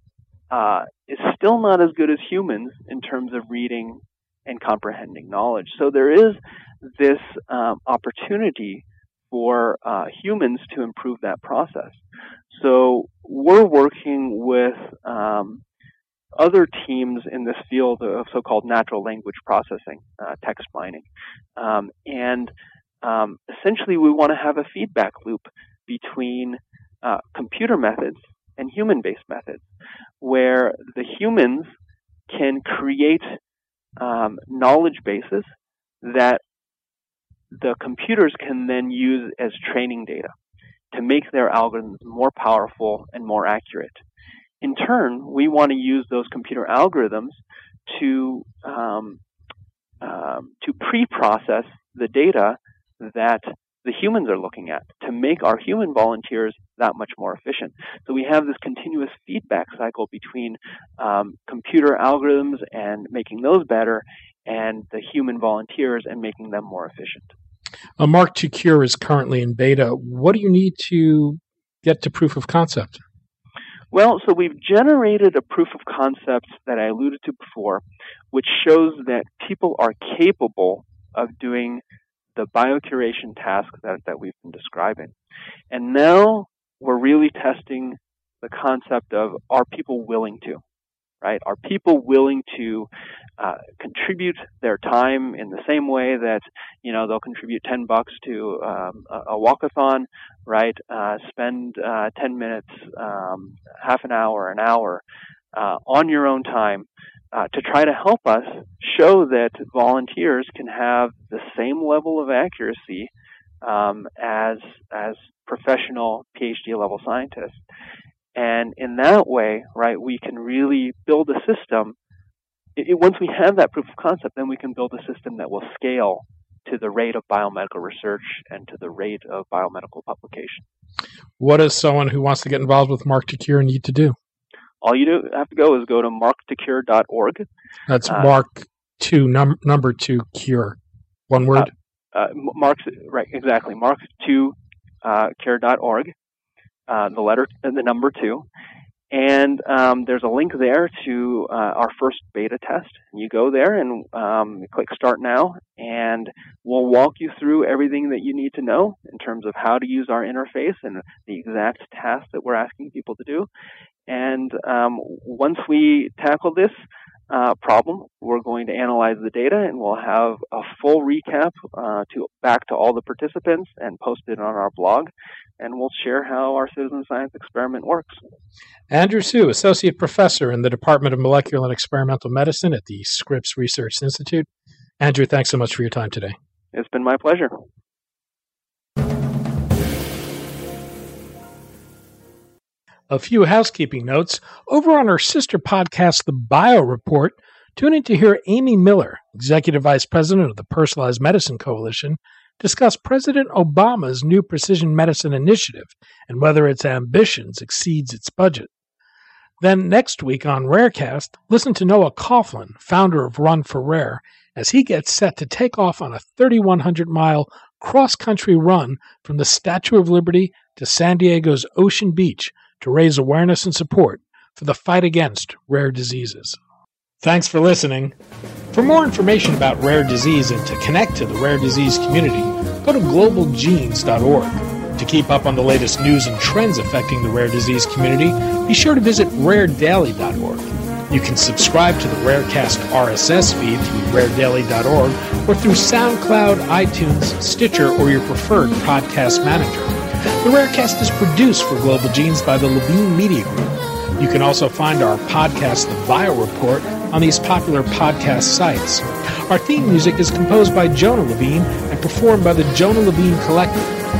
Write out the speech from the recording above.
uh, is still not as good as humans in terms of reading and comprehending knowledge. So there is this um, opportunity for uh, humans to improve that process. So we're working with um, other teams in this field of so-called natural language processing, uh, text mining, um, and um, essentially we want to have a feedback loop between uh, computer methods and human-based methods, where the humans can create um, knowledge bases that the computers can then use as training data to make their algorithms more powerful and more accurate. In turn, we want to use those computer algorithms to um, um, to pre-process the data that the humans are looking at to make our human volunteers that much more efficient. So we have this continuous feedback cycle between um, computer algorithms and making those better and the human volunteers and making them more efficient. Uh, Mark2Cure is currently in beta. What do you need to get to proof of concept? Well, so we've generated a proof of concept that I alluded to before, which shows that people are capable of doing the biocuration task that, that we've been describing. And now we're really testing the concept of are people willing to, right? Are people willing to uh, contribute their time in the same way that, you know, they'll contribute 10 bucks to um, a, a walkathon, right? Uh, spend uh, 10 minutes, um, half an hour, an hour uh, on your own time uh, to try to help us show that volunteers can have the same level of accuracy um, as as professional PhD level scientists. And in that way, right, we can really build a system. It, it, once we have that proof of concept, then we can build a system that will scale to the rate of biomedical research and to the rate of biomedical publication. What does someone who wants to get involved with Mark to need to do? All you do, have to go is go to mark2cure.org. That's uh, mark two num- number two cure, one word. Uh, uh, mark right exactly mark two uh, cure.org. Uh, the letter and the number two, and um, there's a link there to uh, our first beta test. You go there and um, click Start Now, and we'll walk you through everything that you need to know in terms of how to use our interface and the exact tasks that we're asking people to do. And um, once we tackle this uh, problem, we're going to analyze the data and we'll have a full recap uh, to back to all the participants and post it on our blog. And we'll share how our citizen science experiment works. Andrew Su, Associate Professor in the Department of Molecular and Experimental Medicine at the Scripps Research Institute. Andrew, thanks so much for your time today. It's been my pleasure. A few housekeeping notes. Over on our sister podcast, The Bio Report, tune in to hear Amy Miller, Executive Vice President of the Personalized Medicine Coalition, discuss President Obama's new precision medicine initiative and whether its ambitions exceeds its budget. Then next week on Rarecast, listen to Noah Coughlin, founder of Run for Rare, as he gets set to take off on a 3,100 mile cross country run from the Statue of Liberty to San Diego's Ocean Beach to raise awareness and support for the fight against rare diseases. Thanks for listening. For more information about rare disease and to connect to the rare disease community, go to globalgenes.org. To keep up on the latest news and trends affecting the rare disease community, be sure to visit raredaily.org. You can subscribe to the Rarecast RSS feed through raredaily.org or through SoundCloud, iTunes, Stitcher, or your preferred podcast manager. The Rarecast is produced for Global Genes by the Levine Media Group. You can also find our podcast, The Bio Report, on these popular podcast sites. Our theme music is composed by Jonah Levine and performed by the Jonah Levine Collective.